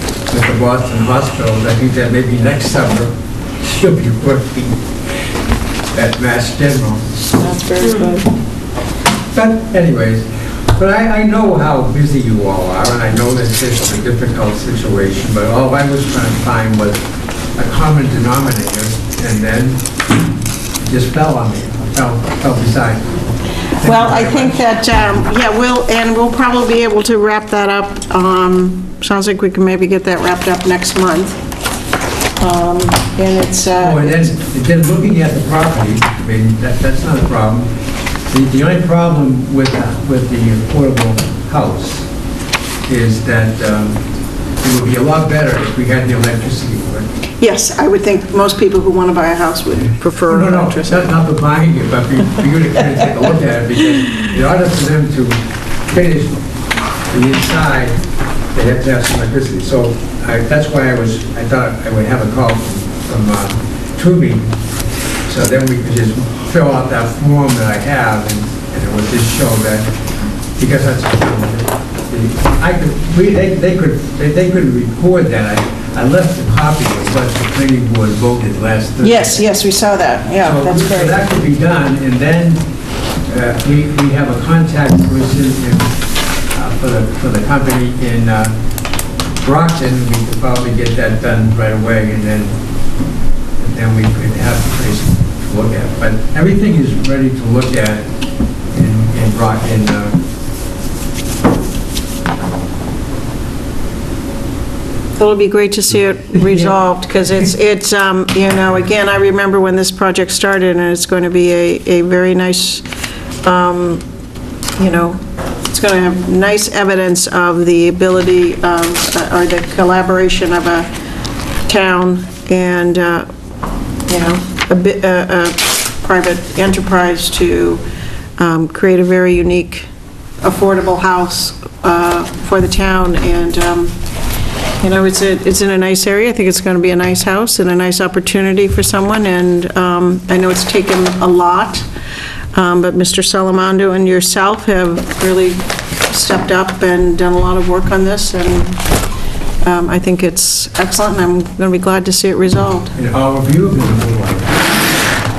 with the Boston hospitals. I think that maybe next summer, she'll be working at Mass General. That's very good. But anyways, but I, I know how busy you all are, and I know that this is a difficult situation, but all I was trying to find was a common denominator, and then it just fell on me, fell, fell beside me. Thank you Well, I very think much. that, um, yeah, we'll, and we'll probably be able to wrap that up. um, Sounds like we can maybe get that wrapped up next month. Um, And it's, Oh, and uh, then, then looking at the property, I mean, that, that's not a problem. The, the only problem with, uh, with the affordable house is that, um, it would be a lot better if we had the electricity for it. yes, I would think most people who want to buy a house would prefer No, no, electricity. not not for buying it, but for you- for you to kind of take a look at it, because in order for them to finish the inside, they have to have some electricity. So I, that's why I was, I thought I would have a call from, from uh, Truby, so then we could just fill out that form that I have, and and it would just show that, because that's, I could, we, they, they could, they they could record that. I I left a copy of what the planning board voted last Thursday. Yes, yes, we saw that, yeah, So that's so great. that could be done, and then uh, we we have a contact person in, uh, for the, for the company in uh, Brockton, we could probably get that done right away, and then, and then we could have a place to look at. But everything is ready to look at in in Brock, in, uh, It'll be great to see it resolved, because it's, it's, um, you know, again, I remember when this project started, and it's going to be a, a very nice, um, you know, it's going to have nice evidence of the ability of, or the collaboration of a town and, uh, you know, a bit, a private enterprise to um, create a very unique, affordable house uh, for the town, and, um, you know, it's, a- it's in a nice area, I think it's going to be a nice house and a nice opportunity for someone, and um, I know it's taken a lot, um, but Mr. Salamando and yourself have really stepped up and done a lot of work on this, and um, I think it's excellent, and I'm going to be glad to see it resolved. in all of you have been involved.